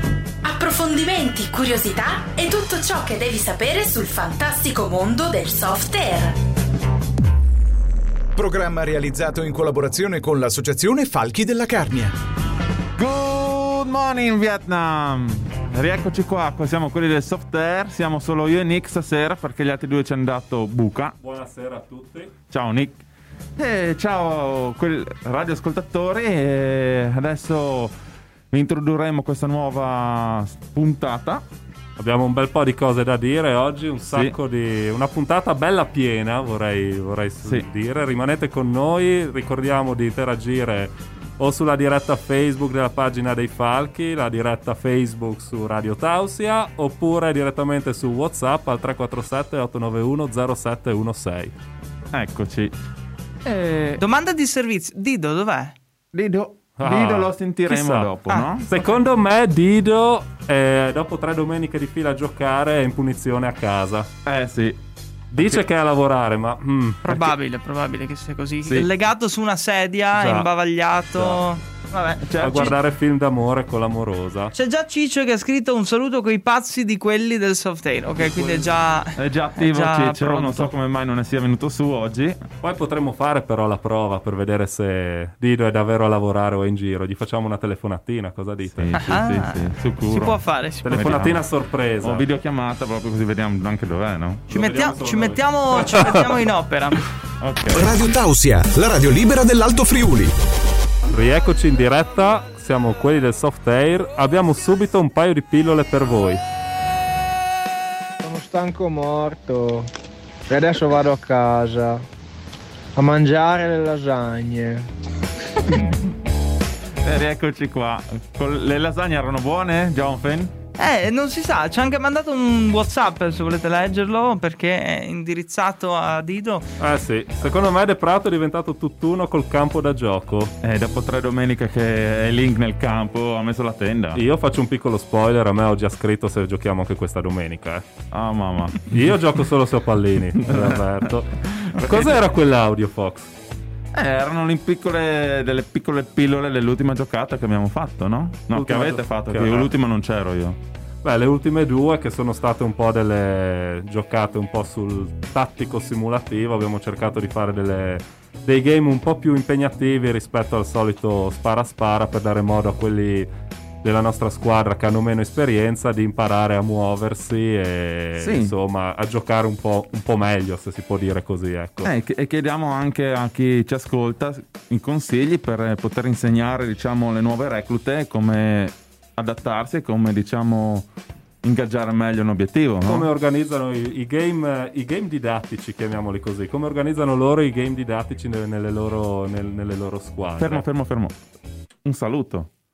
Approfondimenti, curiosità e tutto ciò che devi sapere sul fantastico mondo del soft air. Programma realizzato in collaborazione con l'associazione Falchi della Carnia. Good morning Vietnam! Rieccoci qua, qua siamo quelli del soft air, siamo solo io e Nick stasera perché gli altri due ci hanno dato buca. Buonasera a tutti. Ciao Nick. E ciao quel radioascoltatori, e adesso vi introdurremo questa nuova puntata. Abbiamo un bel po' di cose da dire oggi, un sacco di... una puntata bella piena vorrei, vorrei s- Sì. dire. Rimanete con noi, ricordiamo di interagire o sulla diretta Facebook della pagina dei Falchi, la diretta Facebook su Radio Tausia, oppure direttamente su Whatsapp al 347 891 0716. Eccoci. Domanda di servizio. Dido, dov'è? Dido, Ah, Dido lo sentiremo chissà. dopo, Ah. no? Secondo me Dido, eh, dopo tre domeniche di fila a giocare, è in punizione a casa. Ah. Eh sì. Dice che è a lavorare, ma... mm, Probabile, probabile che sia così. Sì. Legato su una sedia, Già. imbavagliato. Vabbè. Cioè, a ci- guardare film d'amore con l'amorosa. C'è già Ciccio che ha scritto un saluto coi pazzi di quelli del soft air. Ok, quindi è già. È già attivo È già Cicero, non pronto. so come mai non ne sia venuto su oggi. Poi potremmo fare però la prova per vedere se Dido è davvero a lavorare o è in giro. Gli facciamo una telefonatina, cosa dite? Sì, sì, Ah. sì, sì, sicuro. Si può fare. si può fare. Telefonatina a O sorpresa. videochiamata proprio così vediamo anche dov'è, no? Esatto. Ci, Lo mettia- vediamo solo ci, noi. mettiamo, ci mettiamo in opera. Ok. Radio Tausia, la radio libera dell'Alto Friuli. Rieccoci in diretta, siamo quelli del soft air. Abbiamo subito un paio di pillole per voi. Sono stanco morto e adesso vado a casa a mangiare le lasagne. E rieccoci qua. Col- le lasagne erano buone, Jonfen? Eh, non si sa. Ci ha anche mandato un WhatsApp se volete leggerlo perché è indirizzato a Dido. Eh sì, secondo me De Prato è diventato tutt'uno col campo da gioco. Eh, dopo tre domeniche che è Link nel campo, ha messo la tenda. Io faccio un piccolo spoiler, a me ho già scritto se giochiamo anche questa domenica. eh. Ah, mamma. Io gioco solo se ho pallini, Roberto. Cos'era quell'audio, Fox? Eh, erano le piccole, delle piccole pillole dell'ultima giocata che abbiamo fatto, no? No, che L'ultima avete gio- fatto, che che io avevamo. l'ultima non c'ero io. Beh, le ultime due che sono state un po' delle giocate un po' sul tattico simulativo, abbiamo cercato di fare delle- dei game un po' più impegnativi rispetto al solito spara-spara per dare modo a quelli della nostra squadra che hanno meno esperienza di imparare a muoversi e Sì. insomma a giocare un po', un po' meglio, se si può dire così, ecco. Eh, che- e chiediamo anche a chi ci ascolta i consigli per eh, poter insegnare, diciamo, alle nuove reclute come adattarsi e come, diciamo, ingaggiare meglio un obiettivo, no? Come organizzano i, i game, i game didattici, chiamiamoli così, come organizzano loro i game didattici nelle, nelle loro, nel- nelle loro squadre. Fermo, fermo, fermo. Un saluto.